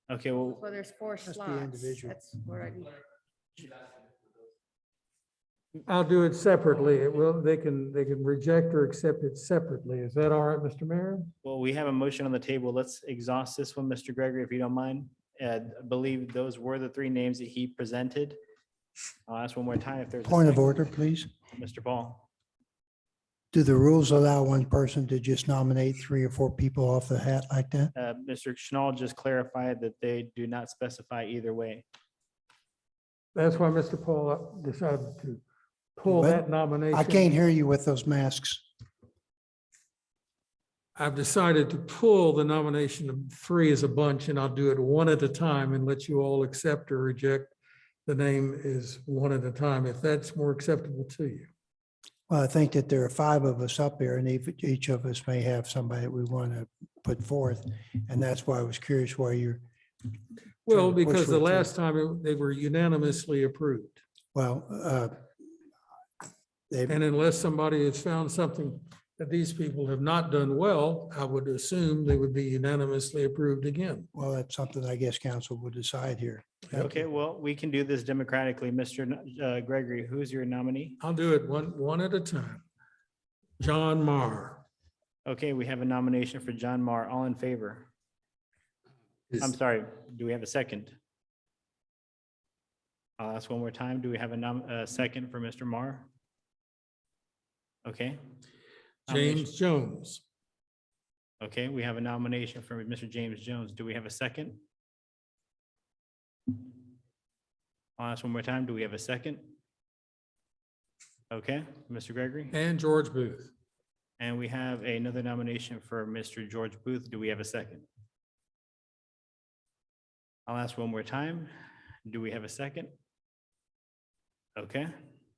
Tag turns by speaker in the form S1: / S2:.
S1: Okay, well,
S2: Well, there's four
S3: be
S2: slots.
S3: individual.
S2: That's where I,
S3: I'll do it separately. It will, they can, they can reject or accept it separately. Is that all right, Mr. Mayor?
S1: well, we have a motion on the table. Let's exhaust this one, Mr. Gregory, if you don't mind. Uh, I believe those were the three names that he presented. I'll ask one more time if there's. a
S4: Point of
S1: second.
S4: order, please.
S1: Mr. Paul.
S4: Do the rules allow one person to just nominate three or four people off the hat like that?
S1: Uh, Mr. Schnall just clarified that they do not specify either way.
S3: That's why Mr. Paul decided to pull
S4: What?
S3: that nomination.
S4: I can't hear you with those masks.
S3: I've decided to pull the nomination of three as a bunch, and I'll do it one at a time and let you all accept or reject. The name is one at a time, if that's more acceptable to you.
S4: Well, I think that there are five of us up here and each, each of us may have somebody that we want to put forth. And that's why I was curious why you're,
S3: Well,
S4: Trying to push
S3: because
S4: for
S3: the
S4: it, too.
S3: last time it- they were unanimously approved.
S4: well, uh, they,
S3: And unless somebody has found something that these people have not done well, I would assume they would be unanimously approved again.
S4: well, that's something I guess council will decide here. Thank
S1: Okay,
S4: you.
S1: well, we can do this democratically. Mr. N- uh, Gregory, who's your nominee?
S3: I'll do it one, one at a time. John Marr,
S1: Okay, we have a nomination for John Marr. All in favor? I'm
S5: Is,
S1: sorry, do we have a second? I'll ask one more time. Do we have a nom, a second for Mr. Marr? Okay. Nomination-
S3: James Jones,
S1: Okay, we have a nomination for Mr. James Jones. Do we have a second? I'll ask one more time. Do we have a second? Okay, Mr. Gregory?
S3: and George Booth.
S1: And we have another nomination for Mr. George Booth. Do we have a second? I'll ask one more time. Do we have a second? Okay.